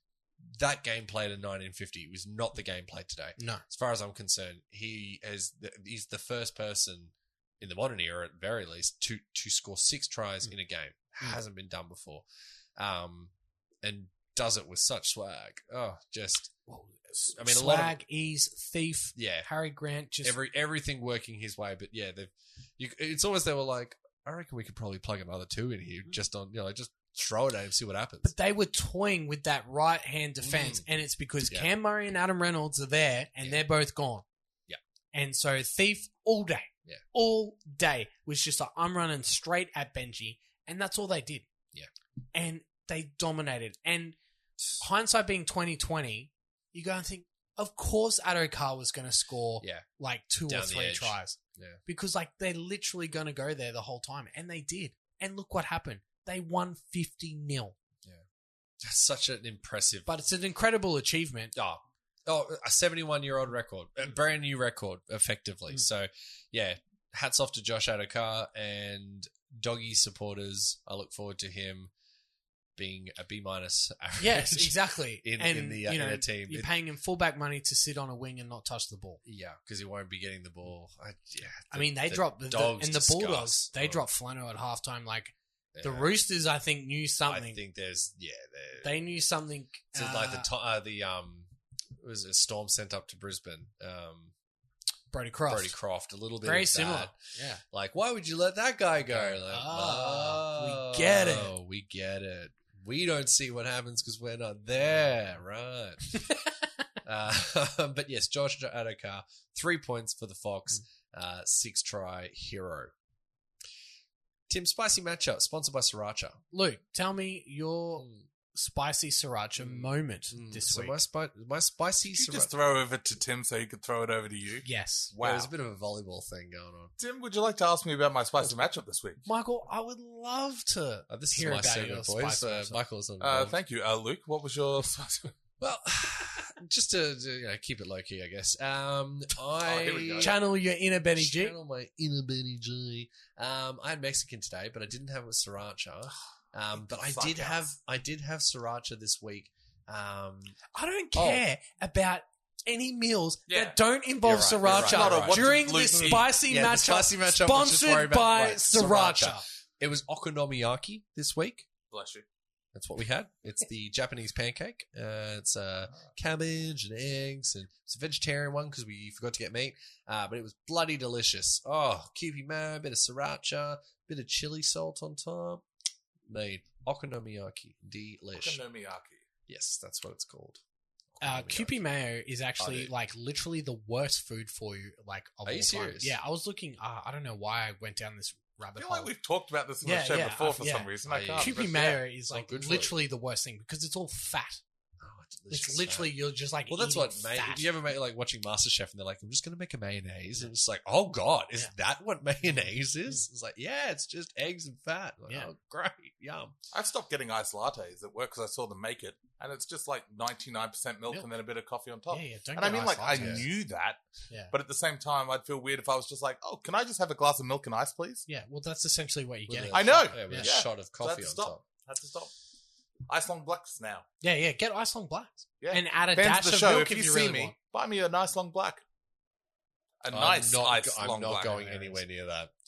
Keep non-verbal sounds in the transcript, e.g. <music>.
that gameplay in 1950 was not the gameplay today. No. As far as I'm concerned, he is the, he's the first person in the modern era, at very least, to to score six tries in a game. Hasn't been done before, um, and does it with such swag. Oh, just I mean, a Swag, lot of- ease, thief, yeah, Harry Grant just every everything working his way. But yeah, they've. You, it's almost they were like, I reckon we could probably plug another two in Mm-hmm. here, just on you know, just throw it at him, see what happens. but they were toying with that right hand defense, Mm. and it's because Yeah. Cam Murray and Adam Reynolds are there, and Yeah. they're both gone. Yeah. and so Thief all day, Yeah. all day was just like I'm running straight at Benji, and that's all they did. Yeah. and they dominated. And hindsight being 2020, you go and think, of course, Addo Carr was going to score Yeah. like two Down or the three edge. tries. Yeah. Because like they're literally going to go there the whole time, and they did. And look what happened. They won 50 nil. That's such an impressive. But it's an incredible achievement. oh, oh, a 71 year old record, a brand new record, effectively. Mm. So, yeah, hats off to Josh Adokar and doggy supporters. I look forward to him being a B minus average. <laughs> <laughs> Yes, exactly. In- and in the, uh, you know, in the team. you're It- paying him fullback money to sit on a wing and not touch the ball. Yeah, because he won't be getting the ball. I, yeah, I mean, they the dropped the, dogs and the Bulldogs. disgust. They Oh. dropped Flano at halftime. Like the- the yeah. Roosters, I think knew I something. think there's yeah, there- they knew something. It's like the uh, to- uh, the um it was a storm sent up to Brisbane. Um, Brody Cross. Brody Croft, a little bit Very of similar. that. Yeah. Like, why would you let that guy go? Like, Ah, we get it. oh, We get it. We don't see what happens because we're not there, <laughs> right? uh, <laughs> but yes, Josh Adokar, three points for the Fox, Mm. uh, six try hero. Tim, spicy matchup sponsored by Sriracha. Luke, tell me your spicy sriracha Mm. moment Mm, this so week. my, spi- my Hmm. spicy You could sriracha. just throw over to Tim so he could throw it over to you. yes. Wow. Wow. there's a bit of a volleyball thing going on. Tim, would you like to ask me about my spicy matchup this week? Michael, I would love to Uh, this hear is my about your segment, boys. spicy Uh, matchup. Michael's on Uh, thank you. Uh, Luke, what was your <laughs> Well, <sighs> just to, to, you know, keep it low key, I guess. <laughs> Um, I here we go. channel your inner Benny G. channel my inner Benny G. Um, I had Mexican today, but I didn't have it with sriracha. <sighs> Um, but I Fuck did us. have I did have sriracha this week. Um, I don't Oh. care about any meals Yeah. that don't involve You're right, you're sriracha right, you're right. during What the did Luke eat? spicy, Yeah, the matchup spicy matchup, I was just worried sponsored about- by right, sriracha. it was okonomiyaki this week. Bless you. That's what we had. It's the <laughs> Japanese pancake. Uh, it's uh, cabbage and eggs, and it's a vegetarian one because we forgot to get meat. Uh, but it was bloody delicious. Oh, kiwi mayo, bit of sriracha, bit of chili salt on top. Made okonomiyaki, delish. Okonomiyaki. Yes, that's what it's called. Uh, Okonomiyaki. Kewpie mayo is Oh I actually did. like literally the worst food for you. Like, of Are you all time. serious? Yeah, I was looking. Uh, I don't know why I went down this I rabbit feel hole. like we've talked about this on Yeah, the show yeah, before uh, for yeah. some reason. I I- can't. Kewpie but- mayo is Ah, not like good for you. literally the worst thing because it's all fat. Oh, delicious. It's literally you're just like Well, that's eating what made. fat. You ever make like watching MasterChef and they're like, "I'm just going to make a mayonnaise," and it's like, "Oh God, is Yeah. Mm-hmm. that what mayonnaise is?" It's like, "Yeah, it's just eggs and fat." Like, Yeah. Oh, great, yum. I've stopped getting iced lattes at work because I saw them make it, and it's just like 99% milk, Milk. and then a bit of coffee on top. yeah, yeah, don't And I get mean, like, iced I lattes. knew that, Yeah. but at the same time, I'd feel weird if I was just like, oh, can I just have a glass of milk and ice, please? Yeah, well, that's essentially what you're With getting. a I know. shot- yeah, with a Yeah. shot of So I had coffee to on stop. top. I had to stop. Ice long blacks now. Yeah, yeah, get ice on blacks. Yeah. And add a Fans of dash the of show, milk if you, see really me, want. buy me a nice long black. A I'm nice not, ice I'm long not black. going There it anywhere near that.